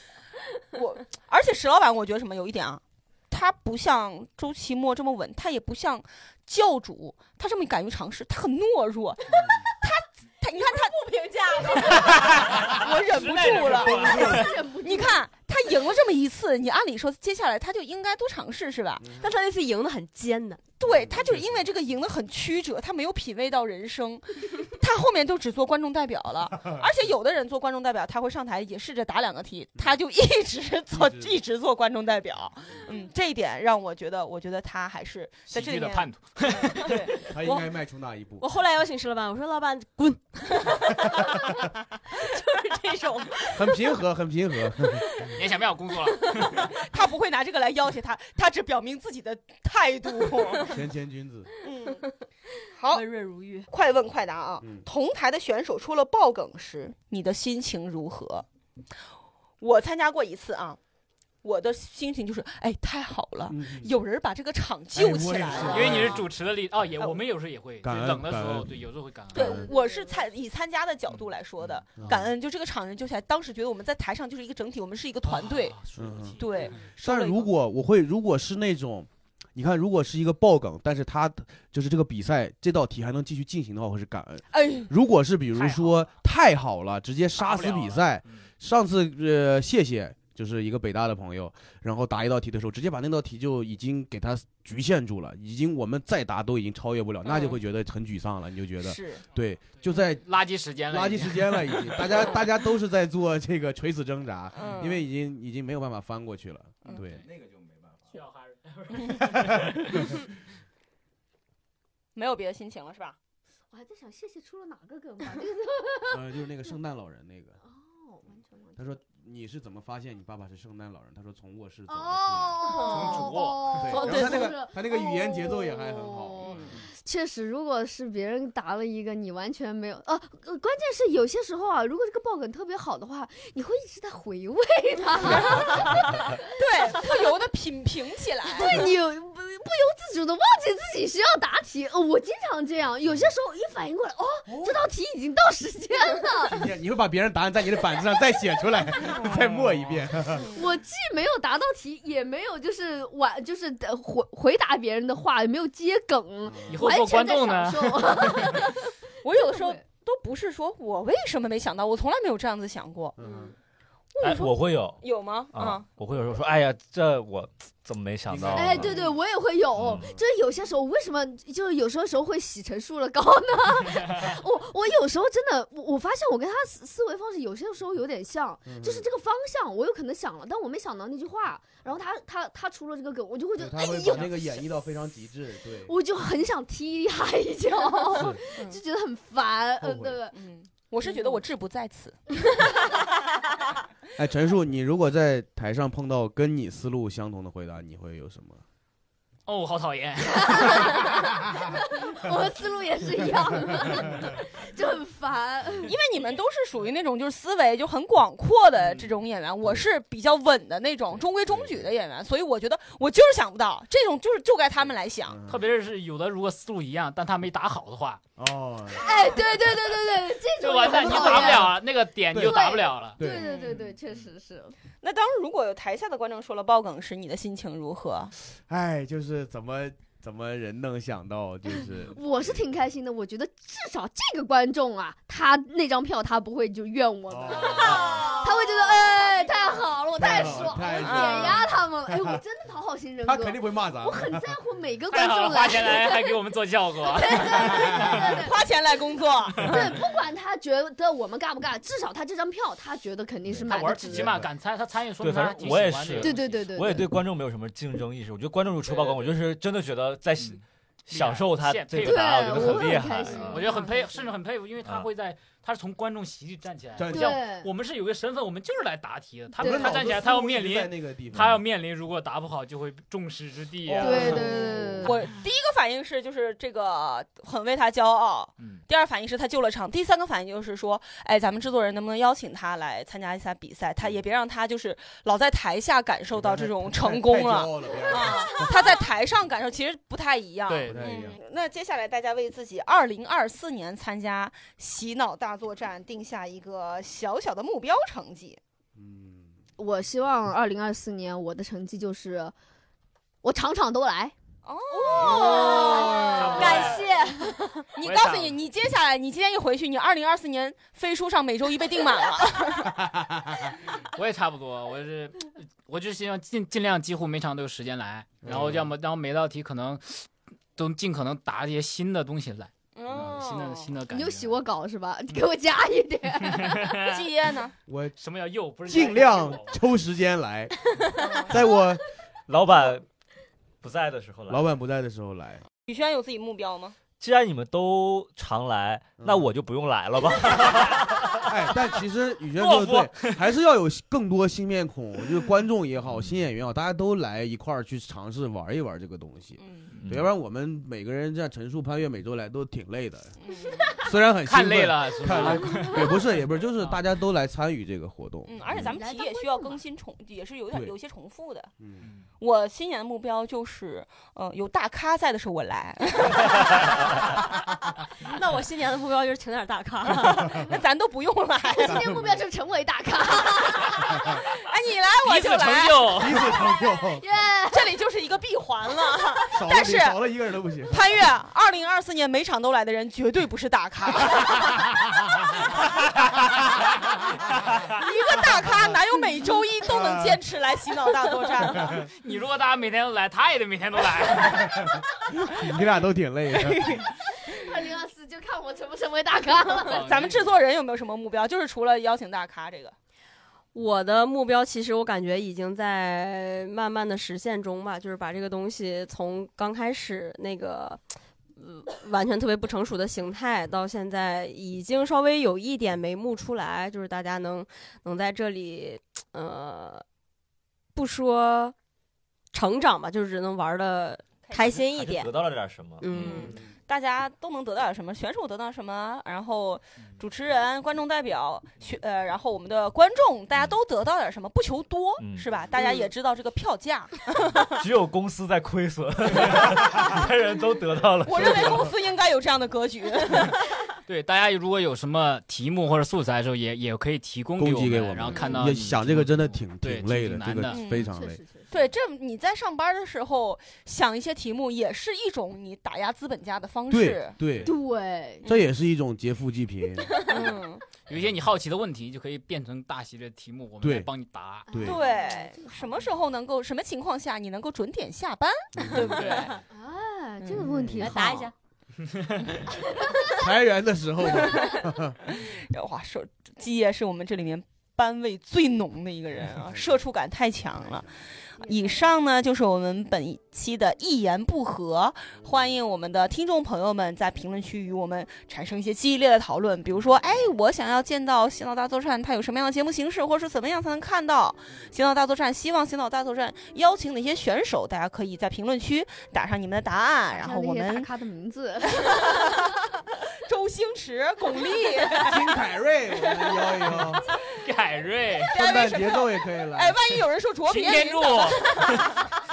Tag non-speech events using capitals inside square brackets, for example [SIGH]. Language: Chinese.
我而且石老板，我觉得什么有一点啊，他不像周奇墨这么稳，他也不像教主，他这么敢于尝试，他很懦弱。 [LAUGHS] 他他你看他不评价， [LAUGHS] 我忍不住了。你看他赢了这么一次，你按理说接下来他就应该多尝试是嗯吧？ [LAUGHS] 但他那次赢得很艰难，对他就是因为这个赢得很曲折，他没有品味到人生， [LAUGHS] 他后面就只做观众代表了。而且有的人做观众代表，他会上台也试着答两个题，他就一直做一直一直做观众代表。嗯，这一点让我觉得，我觉得他还是在喜这剧里的面叛徒，对，他应该迈出那一步 [LAUGHS] 我。后来邀请石老板，我说老板滚，就是这种。很平和，很平和。 [LAUGHS] 你也想不要工作了？他不会拿这个来要挟他，他只表明自己的态度。谦谦 [LAUGHS] 君子，嗯，好，温润如玉，快问快答啊！嗯同台的选手说了爆梗时，你的心情如何？我参加过一次啊，我的心情就是，哎，太好了，有人把这个场救起来嗯哎了。因为你是主持的力哦，也哎我们有时候也会，就感恩冷的时感候，恩对，有时候会感恩。对感恩，我是参以参加的角度来说的，嗯感。恩就这个场人救起来。当时觉得我们在台上就是一个整体，我们是一个团队。啊，数不清对，收但了是一如个果我会，如果是那种，你看，如果是一个爆梗，但是他就是这个比赛这道题还能继续进行的话，我会是感恩。哎，如果是比如说太好了，直接杀死比赛。嗯上次嗯呃，谢谢。就是一个北大的朋友，然后答一道题的时候，直接把那道题就已经给他局限住了，已经我们再答都已经超越不了，那就会觉得很沮丧了，你就觉得嗯是对，就在垃圾时间了垃已经，圾时间了，已经，大家大家都是在做这个垂死挣扎，嗯因为已经已经没有办法翻过去了。嗯对，需要哈人没有别的心情了是吧？我还在想谢谢出了哪个梗吧？ [LAUGHS] 呃，就是那个圣诞老人那个，哦，完全忘记他说你是怎么发现你爸爸是圣诞老人？他说从卧室走了出来。哦，从主哦卧对，对然后他那从个这他那个语言节奏也还很好哦。确实，如果是别人答了一个你完全没有，呃，呃关键是有些时候啊，如果这个爆梗特别好的话，你会一直在回味它， [LAUGHS] 对，不由得品评起来。对你有不不自主的忘记自己需要答题。呃我经常这样，有些时候一反应过来，哦，这道题已经到时间了，你你会把别人答案在你的板子上再写出来， [LAUGHS] 再默一遍。我既没有答到题，也没有就是完就是呃回回答别人的话，也没有接梗，以后完做全观在众享呢，受。 [LAUGHS] 我有的时候都不是说我为什么没想到，我从来没有这样子想过。嗯，哎我，说我会有有吗？嗯嗯啊，我会有时候说，哎呀，这我怎么没想到？哎，对，对，我也会有，嗯就是有些时候，为什么就是有时候时候会洗成数了高呢？ [LAUGHS] 我我有时候真的，我我发现我跟他思思维方式有些时候有点像，嗯就是这个方向我有可能想了，但我没想到那句话，然后他他他出了这个梗，我就会觉对得他哎会呦把，那个演绎到非常极致，对。我就很想踢他一 [LAUGHS] 脚， [LAUGHS] 就觉得很烦，后嗯，悔 [LAUGHS] 对对？嗯，我是觉得我志不在此。哎，陈述，你如果在台上碰到跟你思路相同的回答，你会有什么？哦，好讨厌。 [LAUGHS] 我的思路也是一样的， [LAUGHS] 就 [LAUGHS] 很烦。因为你们都是属于那种就是思维就很广阔的这种演员，我是比较稳的那种中规中矩的演员，所以我觉得我就是想不到这种就是就该他们来想。嗯特别是有的如果思路一样，但他没打好的话，哦，哎，对对对对对，这就种完也蛋，很你就讨打不厌了啊那个点，你就打不了了。对对对对，确实是。那当如果有台下的观众说了爆梗时，你的心情如何？哎，就是怎么怎么人能想到，就是我是挺开心的，我觉得至少这个观众啊，他那张票他不会就怨我哦们，啊他会觉得哎太好了，我啊太爽了，太解爽了压他们了。哎，我真的讨好型人他格，肯定不会骂咱我。很在乎每个太观好了，众 [LAUGHS] 花来，钱来还给我们做效 [LAUGHS] 果，花钱来工作，对，不管他觉得我们尬不尬，至少他这张票他觉得肯定是对他买玩的儿值起的。码敢参，他参与说明对他反正挺我也喜欢这对是个东西。对对对，我也对观众没有什么竞争意识，我觉得观众有出爆梗，我就是真的觉得在嗯享受他现这配个合答案，对我觉得我很厉很开害心。啊我觉得很佩，甚至很佩服，因为他啊会在，他是从观众席里站起来。站不起像来我们是有个身份，我们就是来答题的。他对他站起来，他要面在临，那个地方，他要面临，如果答不好就会众矢之的呀。对对对对我第一个反应是就是这个很为他骄傲， [LAUGHS] 嗯，第二反应是他救了场，第三个反应就是说，哎，咱们制作人能不能邀请他来参加一下比赛？他也别让他就是老在台下感受到这种成功太了骄傲了，别人啊， [LAUGHS] 他在台上感受其实不太一样。对不太一样。嗯，那接下来大家为自己二零二四年参加洗脑大作战定下一个小小的目标成绩。嗯，我希望二零二四年我的成绩就是，我场场都来。哦感谢，你我也告诉想你，你接下来你今天一回去，你二零二四年飞书上每周一被订满 [LAUGHS] 了。我也差不多，我是我就是希望尽尽量几乎每场都有时间来，然后嗯要么然后每道题可能都尽可能答一些新的东西来，嗯新的新的感你觉。有洗过稿是吧？给我加一点。季爷呢？我什么叫又不是尽量抽时间来，在我老板不在的时候老来，板不在的时候来。宇轩有自己目标吗？既然你们都常来，嗯那我就不用来了吧？哎，但其实宇轩说的对，还是要有更多新面孔，就是观众也好，新演员也好，大家都来一块儿去尝试玩一玩这个东西。嗯， [LAUGHS] 对要不然我们每个人这样陈述、潘越每周来都挺累的，嗯虽然很兴奋看累，了，是看吧？累也不是也不是，就是大家都来参与这个活动。嗯，而且咱们来题当也观需要众更吧新重，也是有点对有些重复的。嗯，我新年的目标就是，呃，有大咖在的时候我来。 [LAUGHS] 那我新年的目标就是请点大咖， [LAUGHS] 那咱都不用 [LAUGHS] 哎来，我今天目标就是成为大咖，哎，你来我彼就此来成，就，第一次成就，耶！这里就是一个闭环了。少了但是谁少了一个人都不行。 [LAUGHS] 潘越，二零二四年每场都来的人绝对不是大 [LAUGHS] 咖，一个大咖哪有每周一都能坚持来洗脑大作战 [LAUGHS] 的？ [LAUGHS] 你如果大家每天都 [LAUGHS] 来，他也得每天都来。 [LAUGHS] 你俩都挺累 [LAUGHS] 的，二零二四就看我成不成为大咖了。咱们制作人有没有什么目标？就是除了邀请大咖这个，我的目标其实我感觉已经在慢慢的实现中吧，就是把这个东西从刚开始那个。呃，完全特别不成熟的形态，到现在已经稍微有一点眉目出来，就是大家能能在这里，呃，不说成长吧，就是能玩的开心一还是点得，到了点什么？嗯，大家都能得到点什么，选手得到什么，然后嗯主持人、观众代表、选呃，然后我们的观众，大家都得到点什么，不求多，嗯是吧？大家也知道这个票价，只有公司在亏损， [LAUGHS] 别人都得 [LAUGHS] 到了。我认为公司应该有这样的格局。对，大家如果有什么题目或者素材的时候，也也可以提供供给我给们，我们然后看到也你想提这个供真的题挺目对挺累的，这难个的。非常嗯确累实。确实。 [LAUGHS] 对，这你在上班的时候想一些题目，也是一种你打压资本家的方对 [LAUGHS] 式。对，对，这也是一种劫富 [LAUGHS] 济贫。嗯，有一些你好奇的问题，就可以变成大系列题目，我们对来帮你 [LAUGHS] 答，对对，什么时候能够，什么情况下你能够准点下班？对不对？啊，这个嗯问题来好答一下，裁员的时候嘛， [LAUGHS] 哇，说基爷是我们这里面班味最浓的一个人 [LAUGHS] 啊，社畜感太强了。以上呢就是我们本一期的一言不合，欢迎我们的听众朋友们在评论区与我们产生一些激烈的讨论，比如说，哎，我想要见到《洗脑大作战》，它有什么样的节目形式，或者是怎么样才能看到《洗脑大作战》？希望《洗脑大作战》邀请哪些选手？大家可以在评论区打上你们的答案，然像后那我些大们咖的名字，周星驰、巩俐。金凯瑞，我们邀一邀，凯 [LAUGHS] 瑞、哎放为慢什节么？奏也可以哎，来。万一有人说卓擎别天林柱呢，